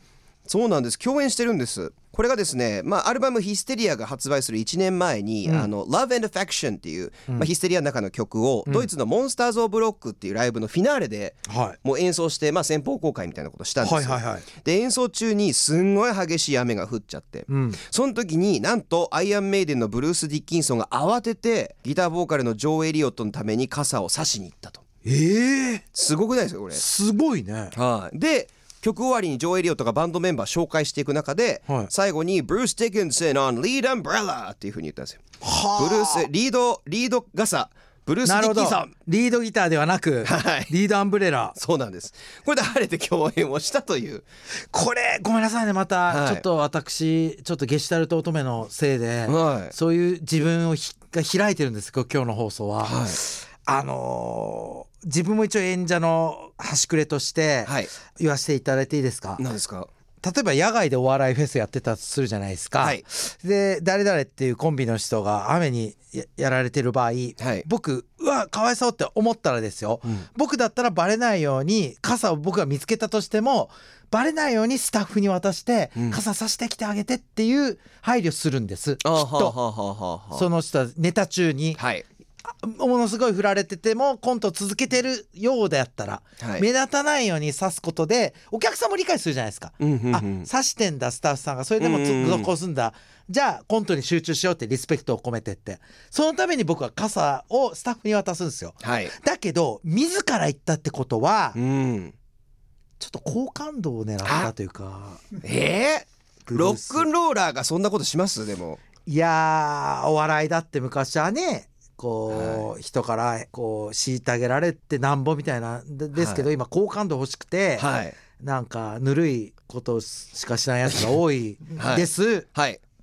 そうなんです共演してるんですこれがですね、まあ、アルバム「ヒステリア」が発売する1年前に「あの Love and Affection」っていう、まあ、ヒステリアの中の曲を、ドイツの「モンスターズ・オブ・ロック」っていうライブのフィナーレではいもう演奏して、まあ、先方公開みたいなことしたんですよ、はいはいはいで演奏中にすんごい激しい雨が降っちゃって、うんその時になんとアイアンメイデンのブルース・ディッキンソンが慌ててギターボーカルのジョー・エリオットのために傘を差しに行ったとえー、すごくないですかこれすごいねはい、で曲終わりにジョー・エリオットがバンドメンバー紹介していく中で、はい最後に「ブルース・ディキンソン on lead umbrella」っていうふうに言ったんですよ。はブルースリードリード傘ブルース・ディッキンソンリードギターではなく、はいリードアンブレラそうなんですこれで晴れて共演をしたというこれごめんなさいねまはたいちょっと私ちょっとゲシュタルト乙女のせいで、はいそういう自分をひが開いてるんです今日の放送は、はいあのー自分も一応演者の端くれとしてはい言わせていただいていいですか、なんですか例えば野外でお笑いフェスやってたとするじゃないですか、はいで誰々っていうコンビの人が雨にややられてる場合、僕うわかわいそうって思ったらですよ、僕だったらバレないように傘を僕が見つけたとしてもバレないようにスタッフに渡して、ん傘さしてきてあげてっていう配慮するんですきっあはあはと。あはあはあその人はネタ中に、はいあものすごい振られててもコント続けてるようであったら、はい目立たないように刺すことでお客さんも理解するじゃないですか、うんうんうんあ刺してんだスタッフさんがそれでもうんうんうん続行すんだ、じゃあコントに集中しようってリスペクトを込めてってそのために僕は傘をスタッフに渡すんですよはいだけど自ら行ったってことはうんちょっと好感度を狙ったというかえー、ブルロースックンローラーがそんなことしますでもいやーお笑いだって昔はねこう、人からこう虐げられてなんぼみたいなでですけど、今好感度欲しくて、はいなんかぬるいことしかしないやつが多 いはいです、はい